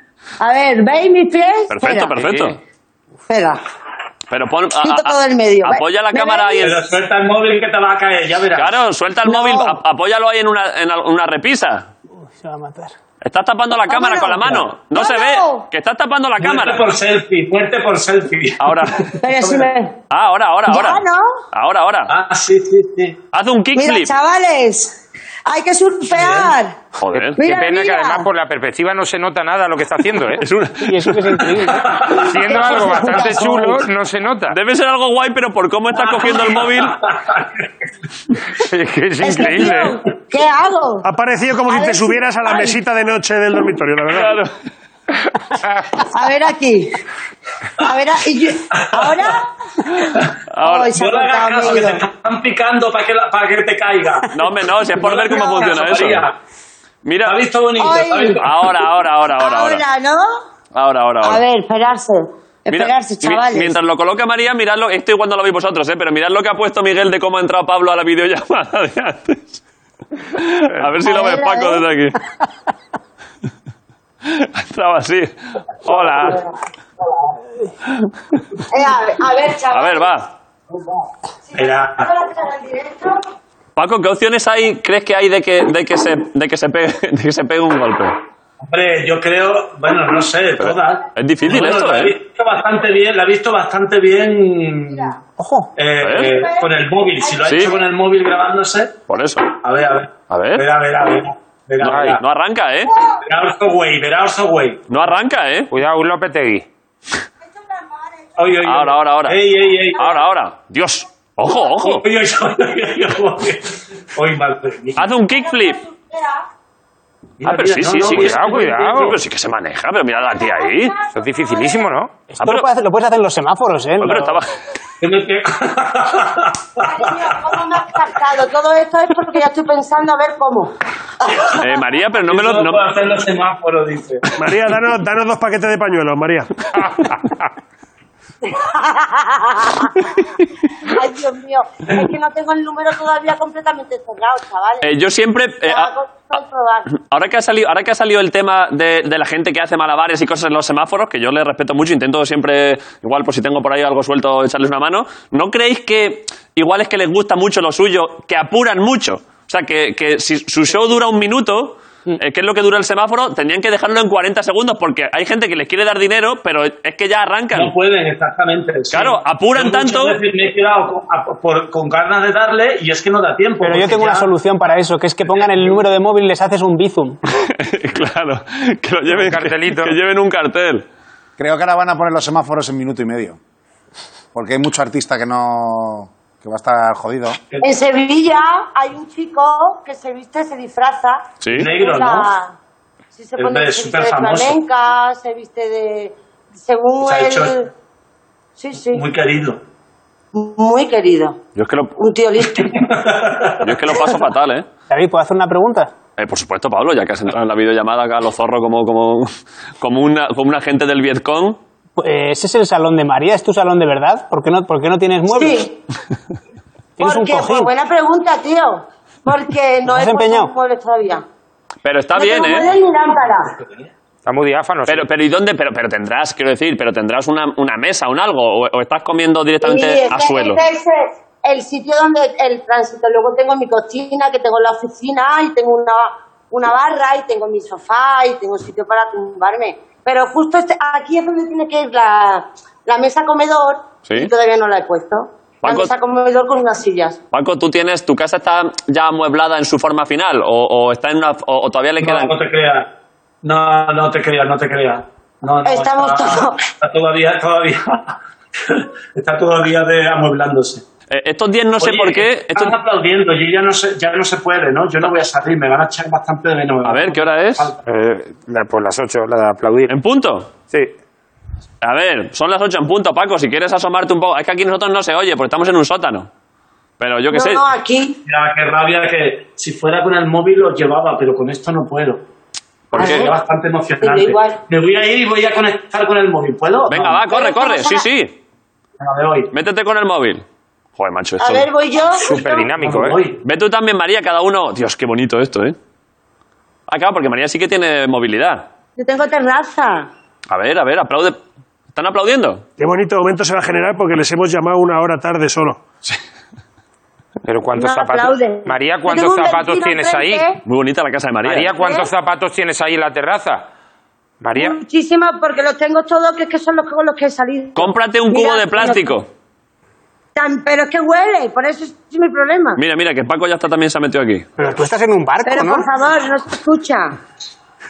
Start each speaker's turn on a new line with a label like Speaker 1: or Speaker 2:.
Speaker 1: A ver, ¿veis mis pies?
Speaker 2: Perfecto,
Speaker 1: Espera,
Speaker 2: perfecto.
Speaker 1: Espera.
Speaker 2: Pero pon. a-
Speaker 1: Quito
Speaker 2: a-
Speaker 1: todo el medio, ¿vale?
Speaker 2: Apoya la
Speaker 1: ¿Me
Speaker 2: cámara ahí
Speaker 1: veis?
Speaker 2: en.
Speaker 3: Pero suelta el móvil que te va a caer, Eh, ya verás.
Speaker 2: Claro, suelta el
Speaker 1: No.
Speaker 2: móvil, a- apóyalo ahí en una, en al- una repisa.
Speaker 4: Uy, se va a matar.
Speaker 2: Estás tapando la cámara con la mano. No se ve.
Speaker 1: Vámonos.
Speaker 2: Que estás tapando la
Speaker 3: Fuerte
Speaker 2: cámara.
Speaker 3: por selfie, fuerte por selfie.
Speaker 2: Ahora.
Speaker 1: Pero si me...
Speaker 2: Ah, ahora, ahora,
Speaker 1: Ya,
Speaker 2: ahora.
Speaker 1: ¿no?
Speaker 2: Ahora, ahora.
Speaker 3: Ah, sí, sí, sí.
Speaker 2: Haz un
Speaker 1: Mira,
Speaker 2: kickflip.
Speaker 1: chavales. Hay que surfear.
Speaker 2: Joder.
Speaker 5: Qué
Speaker 1: Mira,
Speaker 5: pena que
Speaker 1: mira.
Speaker 5: además por la perspectiva no se nota nada lo que está haciendo, ¿eh?
Speaker 2: Es una-
Speaker 4: Y eso que es increíble.
Speaker 5: Siendo algo bastante chulo, no se nota.
Speaker 2: Debe ser algo guay, pero por cómo
Speaker 3: Ah.
Speaker 2: estás cogiendo el móvil.
Speaker 5: Es que es
Speaker 1: Es que,
Speaker 5: increíble, ¿eh?
Speaker 1: tío, ¿qué hago?
Speaker 6: Ha parecido como
Speaker 1: A
Speaker 6: si
Speaker 1: ver
Speaker 6: te
Speaker 1: si-
Speaker 6: subieras a la
Speaker 1: ay.
Speaker 6: mesita de noche del dormitorio, la verdad.
Speaker 2: Claro.
Speaker 1: A ver aquí. A ver, a- y yo- ahora.
Speaker 2: Ahora.
Speaker 1: Ay, se ha
Speaker 3: No le hagas
Speaker 1: cortado
Speaker 3: caso,
Speaker 1: el
Speaker 3: que te
Speaker 1: hilo.
Speaker 3: están picando para que, la- para que te caiga.
Speaker 2: No, hombre, no, si es por
Speaker 3: No le
Speaker 2: ver cómo
Speaker 3: hagas
Speaker 2: funciona
Speaker 3: caso,
Speaker 2: eso.
Speaker 3: María.
Speaker 2: Mira.
Speaker 3: Te ha visto bonito,
Speaker 1: Ay.
Speaker 3: te ha visto-
Speaker 2: Ahora, ahora, ahora, ahora, ahora.
Speaker 1: Ahora, ¿no?
Speaker 2: Ahora, ahora,
Speaker 1: A
Speaker 2: ahora.
Speaker 1: ver, esperarse.
Speaker 2: Mira,
Speaker 1: Esperarse,
Speaker 2: mi-
Speaker 1: chavales.
Speaker 2: mientras lo coloca María, mirad lo, esto igual no lo veis vosotros, ¿eh? pero mirad lo que ha puesto Miguel de cómo ha entrado Pablo a la videollamada de antes. A ver si
Speaker 1: A
Speaker 2: lo
Speaker 1: ver,
Speaker 2: ves,
Speaker 1: a
Speaker 2: Paco,
Speaker 1: ver.
Speaker 2: desde aquí. Ha entrado así. Hola.
Speaker 1: Eh, a, ver, a ver,
Speaker 2: A
Speaker 1: chavales.
Speaker 2: ver, va.
Speaker 3: Espera.
Speaker 1: ¿Vamos a hacer el directo?
Speaker 2: Paco, ¿qué opciones hay, crees que hay de que, de que, se, de que, se, pegue, de que se pegue un golpe?
Speaker 3: Hombre, yo creo, bueno, no sé, todas.
Speaker 2: es difícil
Speaker 3: Bueno,
Speaker 2: esto,
Speaker 3: la
Speaker 2: ¿eh?
Speaker 3: he visto bastante bien, la he visto bastante bien
Speaker 4: Ojo.
Speaker 3: eh,
Speaker 2: ver.
Speaker 3: con el móvil. Si lo ha
Speaker 2: Sí.
Speaker 3: hecho con el móvil grabándose,
Speaker 2: Por eso.
Speaker 3: a ver, a ver.
Speaker 2: A ver.
Speaker 3: Verá, verá, verá. Verá,
Speaker 2: No,
Speaker 3: verá.
Speaker 2: no arranca, ¿eh?
Speaker 3: Verá Orzoway, verá Orzoway.
Speaker 2: No arranca, ¿eh?
Speaker 5: Cuidado, un Lopetegui.
Speaker 3: Oy, oy, oy.
Speaker 2: Ahora, ahora, ahora.
Speaker 3: Ey, ey, ey.
Speaker 2: Ahora, ahora. Dios. Ojo, ojo.
Speaker 3: Oy, oy, oy, oy, oy. Oy, madre mía.
Speaker 2: Haz un kickflip.
Speaker 3: Mira,
Speaker 2: Ah, pero
Speaker 3: mira,
Speaker 2: sí,
Speaker 3: no,
Speaker 2: sí,
Speaker 3: no,
Speaker 2: sí. que-
Speaker 3: cuidado, cuidado.
Speaker 2: Pero sí que se maneja, pero mira la tía ahí. Ah,
Speaker 5: Eso es dificilísimo, ¿no? Ah,
Speaker 4: Esto
Speaker 2: pero,
Speaker 4: lo, puedes hacer, lo puedes hacer en los semáforos, ¿eh?
Speaker 2: ah, pero
Speaker 4: Lo-
Speaker 2: estaba...
Speaker 3: Que me pe-
Speaker 1: Cariño, ¿cómo me has captado? Todo esto es porque ya estoy pensando a ver cómo.
Speaker 2: Eh, María, pero no me
Speaker 3: Eso
Speaker 2: lo...
Speaker 3: no
Speaker 2: no-
Speaker 3: puedo hacer los semáforos, dice.
Speaker 6: María, danos, danos dos paquetes de pañuelos, María.
Speaker 1: Ay, Dios mío. Es que no tengo el número todavía completamente cerrado, chavales.
Speaker 2: Eh, yo siempre... eh,
Speaker 1: Lo
Speaker 2: a-
Speaker 1: hago por probar.
Speaker 2: ahora, que ha salido, ahora que ha salido el tema de, de la gente que hace malabares y cosas en los semáforos, que yo le respeto mucho, intento siempre, igual por si tengo por ahí algo suelto, echarles una mano, ¿no creéis que igual es que les gusta mucho lo suyo, que apuran mucho? O sea, que, que si su show dura un minuto...
Speaker 3: Mm.
Speaker 2: eh, que es lo que dura el semáforo? Tendrían que dejarlo en 40 segundos porque hay gente que les quiere dar dinero, pero es que ya arrancan.
Speaker 3: No pueden, exactamente. sí.
Speaker 2: Claro, apuran
Speaker 3: Yo muchas
Speaker 2: tanto.
Speaker 3: veces me he quedado con, a- por- con ganas de darle y es que no da tiempo.
Speaker 4: Pero yo
Speaker 3: porque
Speaker 4: tengo una
Speaker 3: ya-
Speaker 4: solución para eso, que es que pongan el número de móvil y les haces un bizum.
Speaker 2: claro, que lo lleven,
Speaker 5: Un cartelito.
Speaker 2: Que, lleven un cartel.
Speaker 7: Creo que ahora van a poner los semáforos en minuto y medio. Porque hay mucho artista que no. que va a estar jodido.
Speaker 1: En Sevilla hay un chico que se viste, se disfraza.
Speaker 2: Sí.
Speaker 3: Negro, ¿no?
Speaker 1: Usa- Sí, se
Speaker 3: Es
Speaker 1: pone
Speaker 3: de-
Speaker 1: se viste de
Speaker 3: superfamoso.
Speaker 1: flamenca, se viste de... Según
Speaker 3: Se ha hecho-
Speaker 1: el... Sí, sí.
Speaker 3: Muy querido.
Speaker 1: Muy querido.
Speaker 2: Yo es que lo,
Speaker 1: Un tío listo.
Speaker 2: yo es que lo paso fatal, ¿eh?
Speaker 4: David, ¿puedo hacer una pregunta?
Speaker 2: Eh, por supuesto, Pablo, ya que has entrado en la videollamada acá, los zorros como, como, como, una, como un agente del Vietcong.
Speaker 4: Eh, Ese es el salón de María, es tu salón de verdad. ¿Por qué no, por qué no tienes muebles?
Speaker 1: Sí.
Speaker 4: Tienes un
Speaker 1: Porque,
Speaker 4: cojín.
Speaker 1: pues, buena pregunta, tío. Porque no
Speaker 4: ¿Has
Speaker 1: he
Speaker 4: empeñado?
Speaker 1: puesto muebles todavía.
Speaker 2: Pero está
Speaker 1: no
Speaker 2: bien,
Speaker 1: tengo
Speaker 2: ¿eh?
Speaker 1: muebles ni lámpara.
Speaker 5: Está muy diáfano. sí.
Speaker 2: Pero, pero ¿y dónde? Pero, pero tendrás, quiero decir, pero tendrás una, una mesa, un algo, o, o estás comiendo
Speaker 1: Y
Speaker 2: directamente
Speaker 1: este-
Speaker 2: a suelo.
Speaker 1: este es el, el sitio donde el tránsito. Luego tengo mi cocina, que tengo la oficina, y tengo una, una barra, y tengo mi sofá, y tengo sitio para tumbarme. Pero justo este- aquí es donde tiene que ir la, la mesa comedor,
Speaker 2: Sí.
Speaker 1: y todavía no la he puesto. La
Speaker 2: Paco-
Speaker 1: mesa comedor con unas sillas.
Speaker 2: Paco, tú tienes, tu casa está ya amueblada en su forma final, o, o está en una, o, o todavía le
Speaker 3: No,
Speaker 2: quedan.
Speaker 3: no te creas. No, no te creas, no te creas. No, no,
Speaker 1: Estamos
Speaker 3: está,
Speaker 1: todos-
Speaker 3: está todavía, todavía. está todavía de amueblándose.
Speaker 2: Eh, estos 10 no sé
Speaker 3: Oye, eh, ah,
Speaker 2: por qué.
Speaker 3: Están
Speaker 2: estos-
Speaker 3: aplaudiendo, yo ya no sé, ya no se puede, ¿no? Yo no voy a salir, me van a echar bastante de menos.
Speaker 2: A ver, ¿qué hora es?
Speaker 5: Eh, la- pues las 8, la de aplaudir.
Speaker 2: ¿En punto?
Speaker 5: Sí.
Speaker 2: A ver, son las 8 en punto, Paco. Si quieres asomarte un poco. Es que aquí nosotros no se oye, porque estamos en un sótano. Pero yo qué
Speaker 1: No,
Speaker 2: sé.
Speaker 1: no, aquí.
Speaker 3: Mira, qué rabia que si fuera con el móvil lo llevaba, pero con esto no puedo.
Speaker 2: ¿Por qué?
Speaker 3: Porque es bastante emocionante.
Speaker 1: Yo igual.
Speaker 3: Me voy a ir y voy a conectar con el móvil, ¿puedo?
Speaker 2: Venga,
Speaker 3: No.
Speaker 2: va, corre, corre. Sí, sí.
Speaker 3: Venga, me voy.
Speaker 2: Métete con el móvil. Joder, macho,
Speaker 1: A
Speaker 2: esto.
Speaker 1: ver, voy yo.
Speaker 5: Súper dinámico,
Speaker 3: Me
Speaker 5: ¿eh?
Speaker 3: voy.
Speaker 2: Ve tú también, María, cada uno. Dios, qué bonito esto, ¿eh? Ah, claro, porque María sí que tiene movilidad.
Speaker 1: Yo tengo terraza.
Speaker 2: A ver, a ver, aplaude. ¿Están aplaudiendo?
Speaker 6: Qué bonito momento se va a generar porque les hemos llamado una hora tarde solo.
Speaker 5: Pero ¿cuántos
Speaker 1: No,
Speaker 5: zapatos?
Speaker 1: aplauden.
Speaker 5: María,
Speaker 1: Yo
Speaker 5: ¿cuántos
Speaker 1: tengo un
Speaker 5: zapatos
Speaker 1: vecino
Speaker 5: tienes ahí?
Speaker 1: enfrente,
Speaker 2: Muy bonita la casa de María.
Speaker 5: María, ¿cuántos
Speaker 1: ¿Eh?
Speaker 5: zapatos tienes ahí en la terraza? María,
Speaker 1: Muchísimas, porque los tengo todos, que es que son los con los que he salido.
Speaker 2: cómprate un
Speaker 1: Mira,
Speaker 2: cubo de plástico.
Speaker 1: Tan- pero es que huele, por eso es mi problema.
Speaker 2: Mira, mira, que Paco ya está también se ha metido aquí.
Speaker 4: Pero tú estás en un barco,
Speaker 1: Pero
Speaker 4: ¿no?
Speaker 1: por favor, no se escucha.